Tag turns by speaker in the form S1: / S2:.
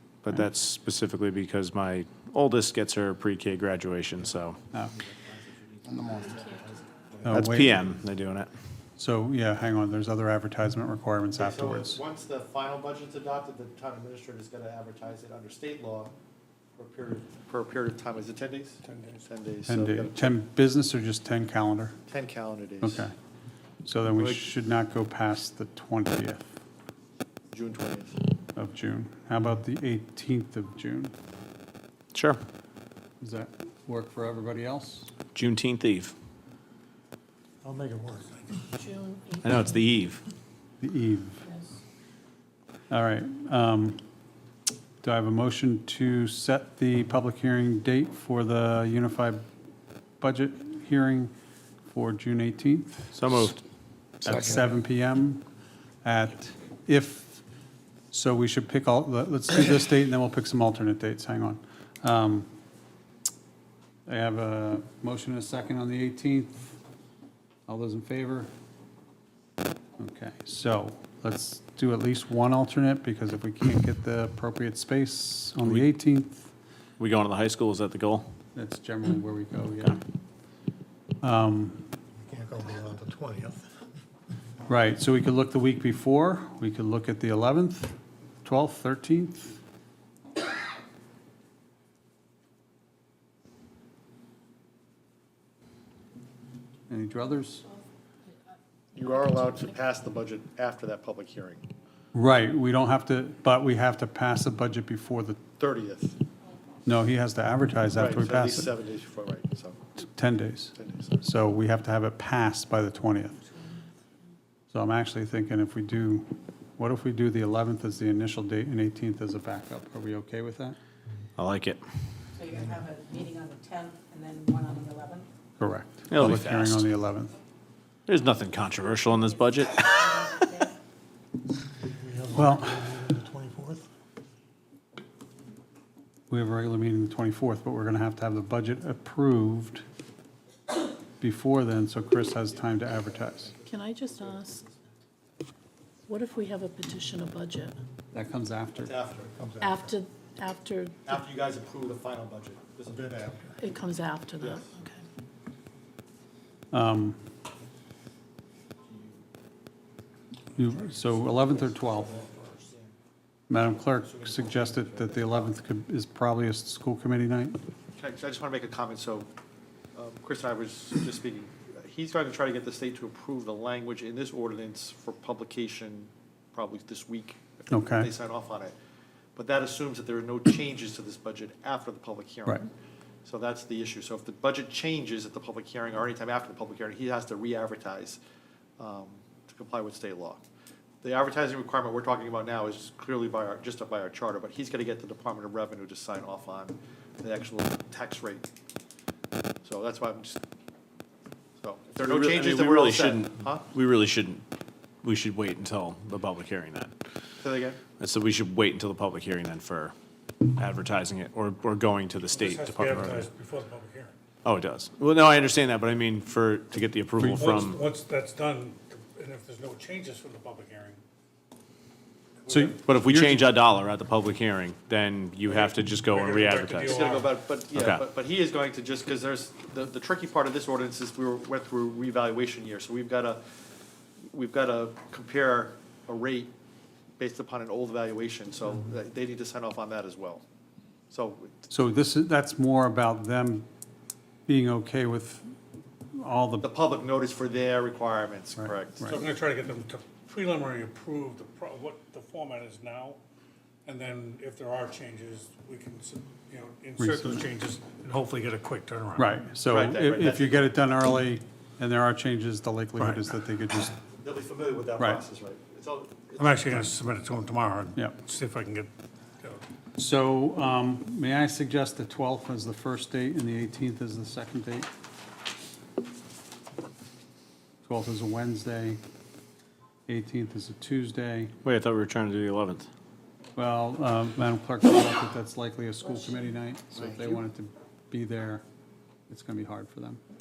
S1: but that's specifically because my oldest gets her pre-K graduation, so
S2: No,
S1: that's
S2: Uh, oh, wait.
S1: PM, they're doing it.
S2: So, yeah, hang on, there's other advertisement requirements
S3: Okay, so
S2: afterwards.
S3: Once the final budget's adopted, the town administrator is gonna advertise it under state law for a period, for a period of time, is it ten days? Ten days. Ten days. so
S2: 10
S3: we've
S2: day,
S3: got
S2: 10 business or just 10 calendar?
S3: Ten calendar days.
S2: Okay. So then we
S3: Like-
S2: should not go past the 20th
S3: June twentieth.
S2: of June. How about the 18th of June?
S1: Sure,
S2: Does that work for everybody else?
S1: Juneteenth eve.
S4: I'll make it work.
S5: June
S1: I know, it's the eve.
S2: The eve. All right. um, Do I have a motion to set the public hearing date for the unified budget hearing for June 18th?
S1: So moved.
S2: At 7 PM at, if, so we should pick all, let- let's do this date and then we'll pick some alternate dates. Hang on. Um, I have a motion and a second on the 18th. All those in favor? Okay, so let's do at least one alternate because if we can't get the appropriate space on the 18th,
S1: We going to the high school, is that the goal?
S2: that's generally where we go, yeah. Um,
S4: Can't go beyond the 20th.
S2: Right, so we could look the week before, we could look at the 11th, 12th, 13th. Any druthers?
S3: You are allowed to pass the budget after that public hearing,
S2: Right, we don't have to, but we have to pass a budget before the,
S3: thirtieth.
S2: no, he has to advertise after we pass it,
S3: Seven days before, right, so,
S2: 10 days.
S3: ten days.
S2: So we have to have it passed by the 20th. So I'm actually thinking if we do, what if we do the 11th as the initial date and 18th as a backup? Are we okay with that?
S1: I like it.
S5: So you're gonna have a meeting on the tenth and then one on the eleventh?
S2: Correct.
S1: It'll be
S2: Public hearing
S1: fast.
S2: on the 11th.
S1: There's nothing controversial in this budget.
S4: We have a
S2: Well,
S4: meeting on the 24th.
S2: we have a regular meeting the 24th, but we're going to have to have the budget approved before then, so Chris has time to advertise.
S6: Can I just ask, what if we have a petition of budget
S2: That comes after.
S3: It's after,
S6: after, after,
S3: after you guys approve the final budget. This is been after.
S6: it comes after that?
S3: Yes.
S6: Okay.
S2: Um, you- So 11th or 12th? Madam Clerk suggested that the 11th could- is probably a school committee night?
S3: Can I, I just want to make a comment, so, um, Chris and I was just speaking, he's going to try to get the state to approve the language in this ordinance for publication probably this week. if they- if
S2: Okay.
S3: They sign off on it, but that assumes that there are no changes to this budget after the public hearing.
S2: Right.
S3: So that's the issue, so if the budget changes at the public hearing or anytime after the public hearing, he has to re-advertise, um, to comply with state law. The advertising requirement we're talking about now is clearly by our, just by our charter, but he's gonna get the Department of Revenue to sign off on the actual tax rate. So that's why I'm just, so, if there are no
S1: We really- I
S3: changes,
S1: mean,
S3: then
S1: we
S3: we're all
S1: really
S3: set.
S1: shouldn't-
S3: Huh?
S1: We really shouldn't, we should wait until the public hearing then.
S3: Say that again?
S1: And so we should wait until the public hearing then for advertising it or, or going to the state department. of Revenue.
S7: before the public hearing.
S1: Oh, it does. Well, no, I understand that, but I mean for, to get the approval
S7: Once,
S1: from,
S7: once that's done, and if there's no changes from the public hearing,
S2: So
S1: but if we change a dollar at the public hearing, then you have to just go and
S7: We're gonna go back to
S1: re-advertise.
S3: He's gonna go, but, but,
S1: Okay.
S3: yeah, but, but he is going to just, because there's, the, the tricky part of this ordinance is we were, went through revaluation year, so we've gotta, we've gotta compare a rate based upon an old valuation, so they- they need to sign off on that as well. So,
S2: so this is, that's more about them being okay with all
S3: the
S2: the,
S3: public notice for their requirements,
S2: Right,
S3: correct?
S2: right.
S7: so I'm gonna try to get them to preliminary approve the, pro- what the format is now. And then if there are changes, we can, sub- you know, insert those changes and hopefully get a quick turnaround.
S2: right. So
S3: Right,
S2: if
S3: right, right,
S2: if you get it done early and there are changes, the likelihood
S7: Right.
S2: is that they could just,
S3: They'll be familiar with that
S2: Right.
S3: process, right? It's all, it's-
S7: I'm actually gonna submit it to them tomorrow
S2: Yeah.
S7: and see if I can get, you know,
S2: so um, may I suggest the 12th as the first date and the 18th as the second date? 12th is a Wednesday, 18th is a Tuesday.
S1: Wait, I thought we were trying to do the eleventh.
S2: Well, um, Madam Clerk, I think that that's likely a school committee night, so if they wanted to be there, it's going to be hard for them.